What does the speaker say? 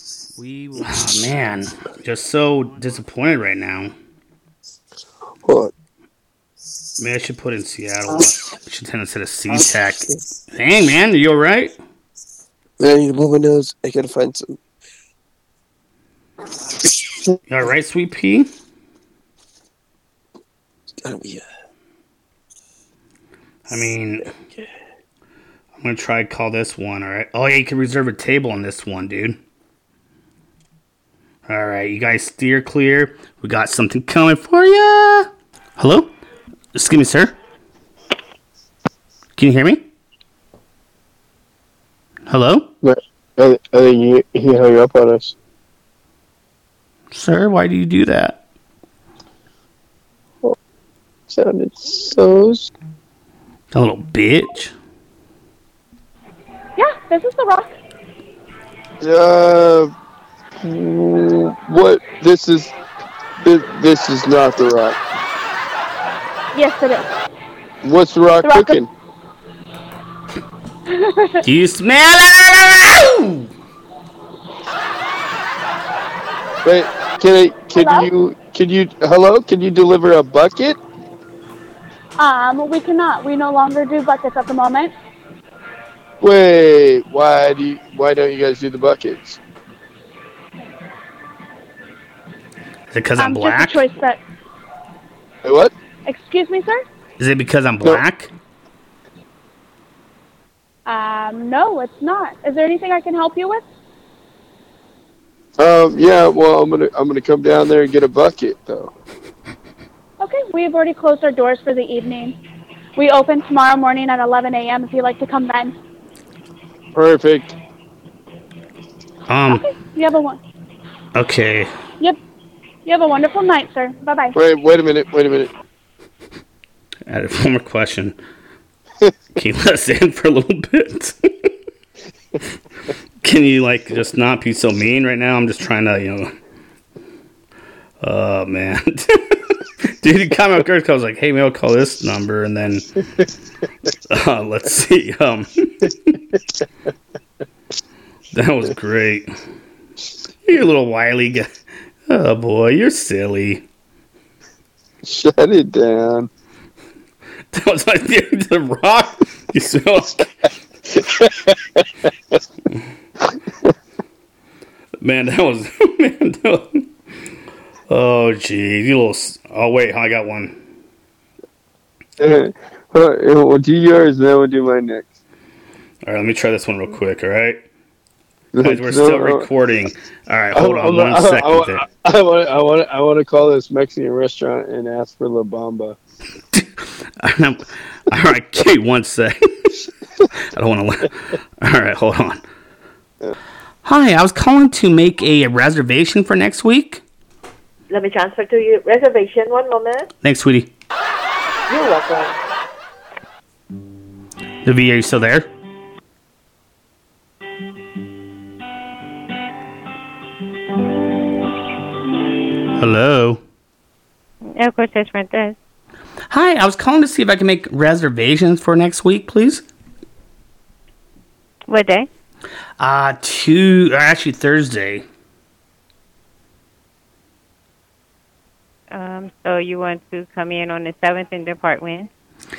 We will... oh man, just so disappointed right now. Maybe I should put in Seattle. I should send instead of SeaTac. Dang, man, are you alright? I need to blow my nose. I gotta find some. All right, sweet pea. Oh yeah. I mean, I'm gonna try to call this one. All right. Oh yeah, you can reserve a table on this one, dude. All right, you guys steer clear. We got something coming for you. Hello. Excuse me, sir. Can you hear me? Hello? I, I think he, he hung up on us. Sir, why do you do that? Oh, sounded so. A little bitch. Yeah, this is the rock. Uh, what? This is. This, this is not the rock. Yes, it is. What's the rock, the rock cooking? Do you smell it? Wait, can I? Can hello? you? Can you? Hello? Can you deliver a bucket? Um, we cannot. We no longer do buckets at the moment. Wait, why do you? Why don't you guys do the buckets? Is it because I'm um, black? Just a choice that. Hey, what? Excuse me, sir. Is it because I'm black? No. Um, no, it's not. Is there anything I can help you with? Um, yeah, well, I'm gonna I'm gonna come down there and get a bucket though. Okay, we've already closed our doors for the evening. We open tomorrow morning at 11 a.m. If you'd like to come then. Perfect. Um. Okay, you have a one. Okay. Yep. You have a wonderful night, sir. Bye bye. Wait, wait a minute. Wait a minute. Had one more question. Can you let us in for a little bit? Can you like just not be so mean right now? I'm just trying to, you know. Oh man, dude, off guard. I was like, "Hey, maybe I'll call this number," and then uh, let's see. Um, that was great. You're a little wily guy. Oh boy, you're silly. Shut it down. That was like the, the rock. You smell. man, that was man. That was, oh, gee, you little. Oh wait, I got one. Uh, we'll do yours, then we'll do mine next. All right, let me try this one real quick. All right, guys, we're So, still recording. All right, hold on I'm- one I- second. I, there. I, want, I want, I want to call this Mexican restaurant and ask for La Bamba. I'm- all right, okay, one sec. I don't want to. All right, hold on. Hi, I was calling to make a reservation for next week. Let me transfer to you. Reservation, one moment. Thanks, sweetie. You're welcome. The V, are you still there? Hello. Of course, that's front desk. Hi, I was calling to see if I can make reservations for next week, please. What day? Uh, two, actually Thursday. Um, so you want to come in on the seventh and depart when?